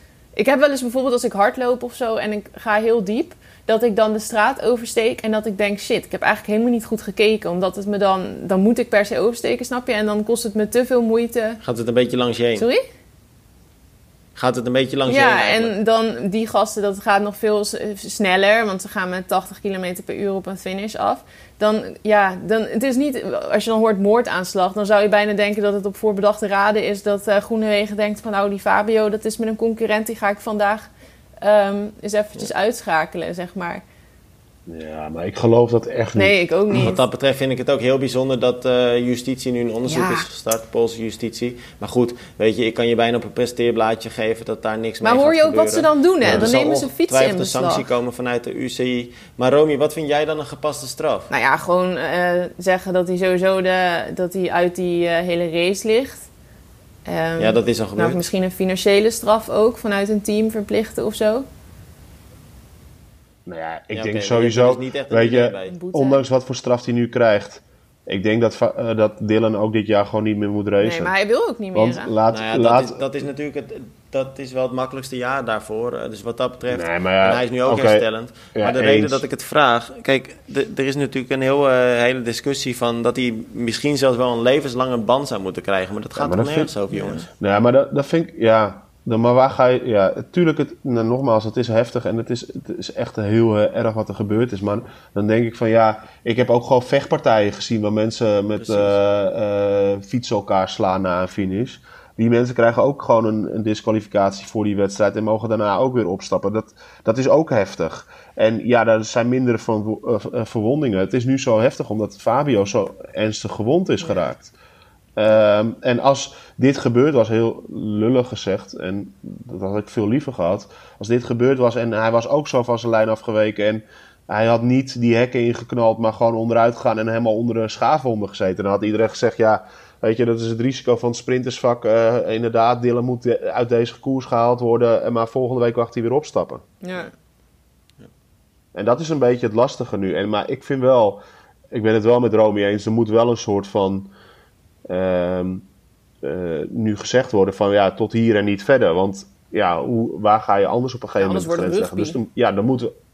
Ik heb wel eens bijvoorbeeld als ik hardloop of zo en ik ga heel diep, dat ik dan de straat oversteek en dat ik denk: shit, ik heb eigenlijk helemaal niet goed gekeken. Omdat het me dan. Dan moet ik per se oversteken, snap je? En dan kost het me te veel moeite. Gaat het een beetje langs je heen? Sorry? Gaat het een beetje langs Ja, en dan die gasten, dat gaat nog veel sneller, want ze gaan met 80 km per uur op een finish af. Dan, ja, dan, het is niet, als je dan hoort moordaanslag, dan zou je bijna denken dat het op voorbedachte raden is dat uh, Groenewegen denkt van, nou, die Fabio, dat is met een concurrent, die ga ik vandaag um, eens eventjes uitschakelen, zeg maar. Ja, maar ik geloof dat echt niet. Nee, ik ook niet. Wat dat betreft vind ik het ook heel bijzonder dat uh, justitie nu een onderzoek ja. is gestart, Poolse justitie. Maar goed, weet je, ik kan je bijna op een presenteerblaadje geven dat daar niks maar mee gaat Maar hoor je ook gebeuren. wat ze dan doen, hè? Ja, dan nemen ze fietsen in een beslag. sanctie komen vanuit de UCI. Maar Romy, wat vind jij dan een gepaste straf? Nou ja, gewoon uh, zeggen dat hij sowieso de, dat hij uit die uh, hele race ligt. Um, ja, dat is al gebeurd. Nou, misschien een financiële straf ook vanuit een team verplichten of zo. Nou ja, ik Ja, denk sowieso, niet een weet je, ondanks wat voor straf hij nu krijgt, ik denk dat, eh, dat Dylan ook dit jaar gewoon niet meer moet racen. Nee, maar hij wil ook niet meer. Want laat, Nou ja, dat, laat, is, dat is natuurlijk het, dat is wel het makkelijkste jaar daarvoor. Eh, Dus wat dat betreft. Nee, maar ja, en hij is nu ook oké. herstellend. Ja, maar de eens. reden dat ik het vraag. Kijk, er is natuurlijk een heel, eh, hele discussie van dat hij misschien zelfs wel een levenslange ban zou moeten krijgen. Maar dat gaat maar toch dat nergens vind- over, jongens. Nou ja, maar dat, dat vind ik, ja. Dan, maar waar ga je, ja, tuurlijk, het, nou, nogmaals, het is heftig en het is, het is echt heel eh, erg wat er gebeurd is. Maar dan denk ik van ja, ik heb ook gewoon vechtpartijen gezien waar mensen met eh, fietsen elkaar slaan na een finish. Die mensen krijgen ook gewoon een, een disqualificatie voor die wedstrijd en mogen daarna ook weer opstappen. Dat, dat is ook heftig. En ja, daar zijn mindere van, verwondingen. Het is nu zo heftig omdat Fabio zo ernstig gewond is geraakt. Ehm, en als dit gebeurd was, heel lullig gezegd, en dat had ik veel liever gehad. Als dit gebeurd was en hij was ook zo van zijn lijn afgeweken en hij had niet die hekken ingeknald, maar gewoon onderuit gegaan en helemaal onder een schaafwonder gezeten. Dan had iedereen gezegd, ja, Weet je, dat is het risico van het sprintersvak. Uh, inderdaad, Dylan moet uit deze koers gehaald worden. Maar volgende week wacht hij weer opstappen. Ja. En dat is een beetje het lastige nu. En, maar ik vind wel, ik ben het wel met Romy eens. Er moet wel een soort van. Uh, nu gezegd worden van ja, tot hier en niet verder. Want ja, hoe, waar ga je anders op een gegeven ja, moment leggen? Dus ja, dan moet,